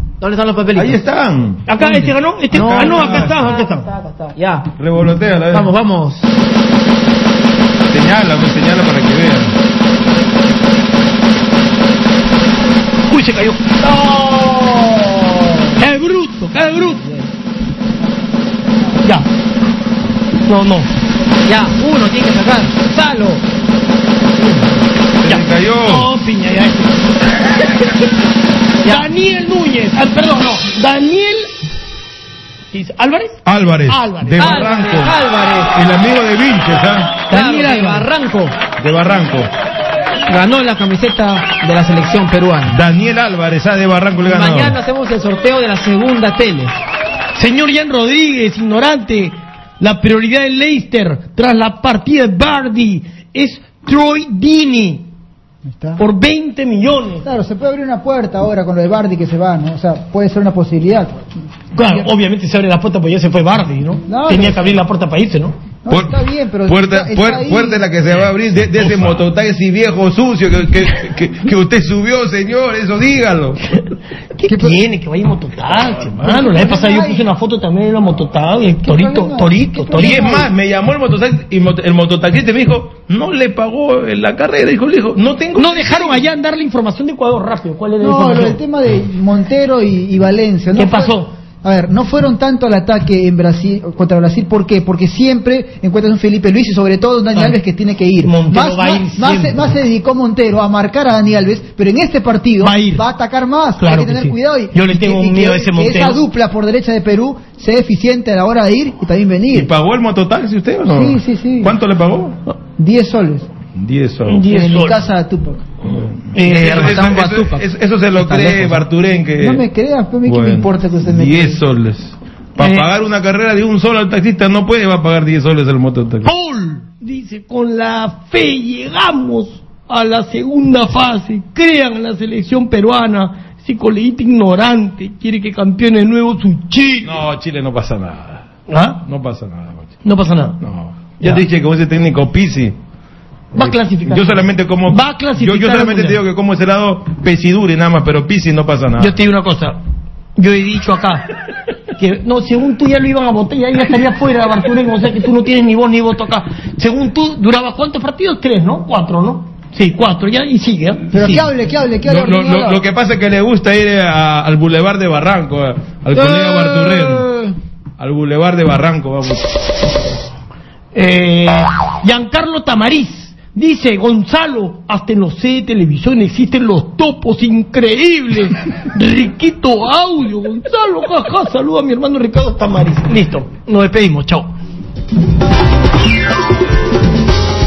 ¿dónde están los papelitos? Ahí están. Acá, este ganó, este No, ah, no, no, acá no. está, acá está. Ya. Revolotea la vez. Vamos, vamos. Señala, pues, señala para que vean. Uy, se cayó. ¡Qué bruto! ¡Qué bruto! Ya. No, no. Ya, uno tiene que sacar. Salo. Ya. No, piña, ya. Daniel Núñez. Ah, perdón, no. Daniel. ¿Álvarez? Álvarez, Álvarez. de Álvarez, Barranco. Álvarez. El amigo de Vilches, ¿ah? Daniel de Barranco. De Barranco. Ganó la camiseta de la selección peruana. Daniel Álvarez, ¿ah? De Barranco le ganó. Mañana hacemos el sorteo de la segunda tele. Señor Jan Rodríguez, ignorante. La prioridad de Leicester tras la partida de Bardi es Troy Dini. Por 20 millones. Ah. Claro, se puede abrir una puerta ahora con lo de Bardi que se va, ¿no? O sea, puede ser una posibilidad. Claro, obviamente se abre la puerta porque ya se fue Bardi, ¿no? No, Tenía pero- que abrir la puerta para irse, ¿no? No, está bien, pero Puerta, está- está puer- ahí. puerta es la que se va a abrir de, de ese mototaxi viejo sucio que, que, que- que usted subió, señor, eso dígalo. ¿Qué, tiene que vaya en mototaxi, hermano? Ah, La vez pasada yo puse una foto también de una mototaxi, el torito, torito, torito. Y es más, me llamó el mototaxi y mot- el mototaxista y me dijo, no le pagó en la carrera, dijo, le dijo, no tengo. No dejaron allá andar la información de Ecuador rápido. ¿Cuál era la No, lo información? del tema de Montero y, y Valencia. ¿no ¿Qué fue- pasó? a ver, no fueron tanto al ataque en Brasil contra Brasil, ¿por qué? Porque siempre encuentras un Felipe Luis y sobre todo un Dani Alves que tiene que ir. más, Ah. va a ir más- más siempre. se, más se dedicó Montero a marcar a Dani Alves, pero en este partido va a, atacar más. Claro Hay que que tener sí. cuidado. Y, Yo le y tengo que- y miedo que- a ese que Montero. Esa dupla por derecha de Perú sea eficiente a la hora de ir y también venir. ¿Y pagó el mototaxi usted o no? Sí, sí, sí. ¿Cuánto le pagó? 10 soles. 10 en mi casa a Tupac. Eh, eso, eso- eso- eso- eso se lo Está cree lejos. Barturén que... No me creas, pues, a mí que Bueno. me importa que usted me 10 soles. Eh. Para pagar una carrera de un solo al taxista no puede, va a pagar 10 soles el mototaxista. Paul dice, con la fe llegamos a la segunda fase, crean a la selección peruana, ese coleguita ignorante quiere que campeone de nuevo su Chile. No, Chile no pasa nada. ¿Ah? No pasa nada. No pasa nada. Ya, te dije que con ese técnico Pisi. Va a clasificar. Eh, Yo solamente como. Va a clasificar Yo, yo al solamente te Mundial. digo que como ese lado Pesidure nada más, pero Pisi no pasa nada. Yo te digo una cosa. Yo he dicho acá que no, según tú ya lo iban a votar, ya, ya estaría fuera Barturen, o sea que tú no tienes ni voz ni voto acá. Según tú, duraba cuántos partidos? Tres, ¿no? Cuatro, ¿no? Sí, cuatro, ya, y sigue. ¿ah? Pero Sí. que hable, que hable, que hable. Lo, lo- Ortiz, lo- lo que pasa es que le gusta ir a- al bulevar de Barranco, a- al colega Barturén. Al bulevar de Barranco, vamos. Eh, Giancarlo Tamariz dice, Gonzalo, hasta en los C de televisión existen los topos increíbles. Riquito audio, Gonzalo, jaja, saluda a mi hermano Ricardo Tamariz. Listo, nos despedimos, chao.